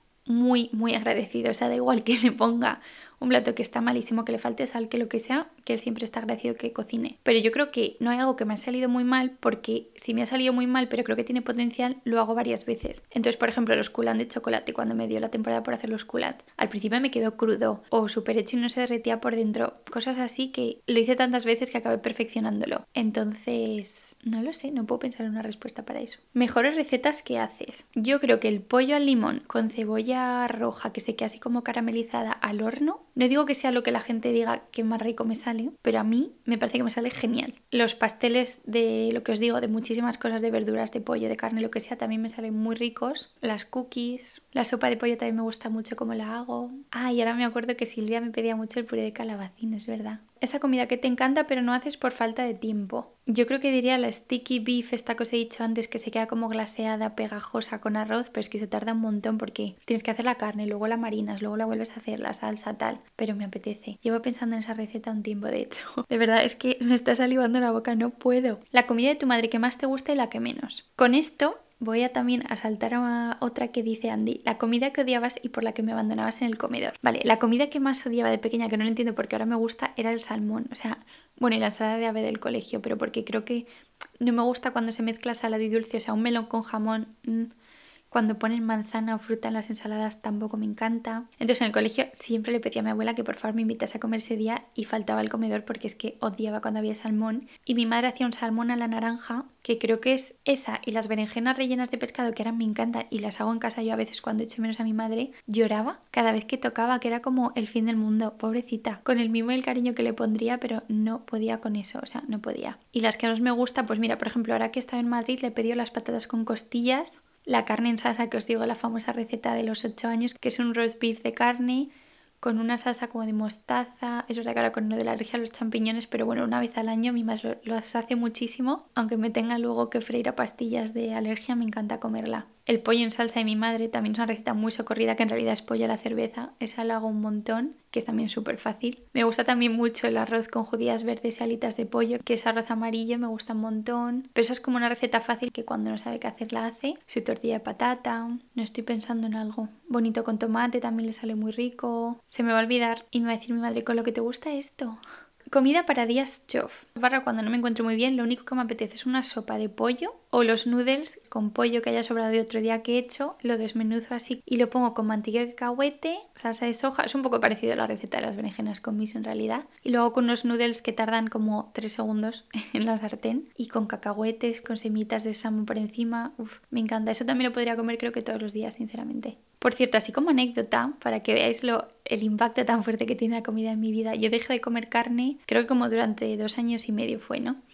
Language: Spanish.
muy, muy agradecido. O sea, da igual que le ponga un plato que está malísimo, que le falte sal, que lo que sea, que él siempre está agradecido que cocine. Pero yo creo que no hay algo que me ha salido muy mal porque si me ha salido muy mal pero creo que tiene potencial, lo hago varias veces. Entonces, por ejemplo, los coulant de chocolate, cuando me dio la temporada por hacer los coulant, al principio me quedó crudo o súper hecho y no se derretía por dentro. Cosas así que lo hice tantas veces que acabé perfeccionándolo. Entonces, no lo sé, no puedo pensar en una respuesta para eso. Mejores recetas que haces. Yo creo que el pollo al limón con cebolla roja que se queda así como caramelizada al horno No digo que sea lo que la gente diga que más rico me sale, pero a mí me parece que me sale genial. Los pasteles de lo que os digo, de muchísimas cosas, de verduras, de pollo, de carne, lo que sea, también me salen muy ricos. Las cookies, la sopa de pollo también me gusta mucho como la hago. Ah, y ahora me acuerdo que Silvia me pedía mucho el puré de calabacín, es verdad esa comida que te encanta pero no haces por falta de tiempo. Yo creo que diría la sticky beef, esta que os he dicho antes, que se queda como glaseada, pegajosa con arroz, pero es que se tarda un montón porque tienes que hacer la carne, luego la marinas, luego la vuelves a hacer, la salsa, tal. Pero me apetece. Llevo pensando en esa receta un tiempo, de hecho. De verdad, es que me está salivando la boca, no puedo. La comida de tu madre que más te gusta y la que menos. Con esto voy a también a saltar a otra que dice Andy, la comida que odiabas y por la que me abandonabas en el comedor. Vale, la comida que más odiaba de pequeña, que no lo entiendo porque ahora me gusta, era el salmón. O sea, bueno, y la ensalada de ave del colegio, pero porque creo que no me gusta cuando se mezcla salado y dulce, o sea, un melón con jamón. Mm, cuando ponen manzana o fruta en las ensaladas tampoco me encanta. Entonces en el colegio siempre le pedía a mi abuela que por favor me invitase a comer ese día y faltaba el comedor porque es que odiaba cuando había salmón. Y mi madre hacía un salmón a la naranja, que creo que es esa, y las berenjenas rellenas de pescado que ahora me encantan y las hago en casa yo a veces cuando echo menos a mi madre, lloraba cada vez que tocaba, que era como el fin del mundo, pobrecita, con el mismo el cariño que le pondría, pero no podía con eso, o sea, no podía. Y las que más me gusta, pues mira, por ejemplo, ahora que estaba en Madrid le pedí las patatas con costillas la carne en salsa que os digo, la famosa receta de los 8 años, que es un roast beef de carne con una salsa como de mostaza. Es verdad que con lo de la alergia a los champiñones, pero bueno, una vez al año mi madre lo hace muchísimo. Aunque me tenga luego que freír a pastillas de alergia, me encanta comerla. El pollo en salsa de mi madre también es una receta muy socorrida que en realidad es pollo a la cerveza. Esa lo hago un montón, que es también súper fácil. Me gusta también mucho el arroz con judías verdes y alitas de pollo, que es arroz amarillo, me gusta un montón. Pero eso es como una receta fácil que cuando no sabe qué hacer la hace. Su tortilla de patata. No estoy pensando en algo. Bonito con tomate también le sale muy rico. Se me va a olvidar y me va a decir mi madre, ¿con lo que te gusta esto? Comida para días chof. Barra cuando no me encuentro muy bien, lo único que me apetece es una sopa de pollo o los noodles con pollo que haya sobrado de otro día que he hecho, lo desmenuzo así y lo pongo con mantequilla de cacahuete, salsa de soja, es un poco parecido a la receta de las berenjenas con miso en realidad, y luego con unos noodles que tardan como 3 segundos en la sartén y con cacahuetes, con semitas de salmón por encima, Uf, me encanta, eso también lo podría comer creo que todos los días, sinceramente. Por cierto, así como anécdota, para que veáis lo, el impacto tan fuerte que tiene la comida en mi vida, yo dejé de comer carne, creo que como durante dos años y medio fue, ¿no?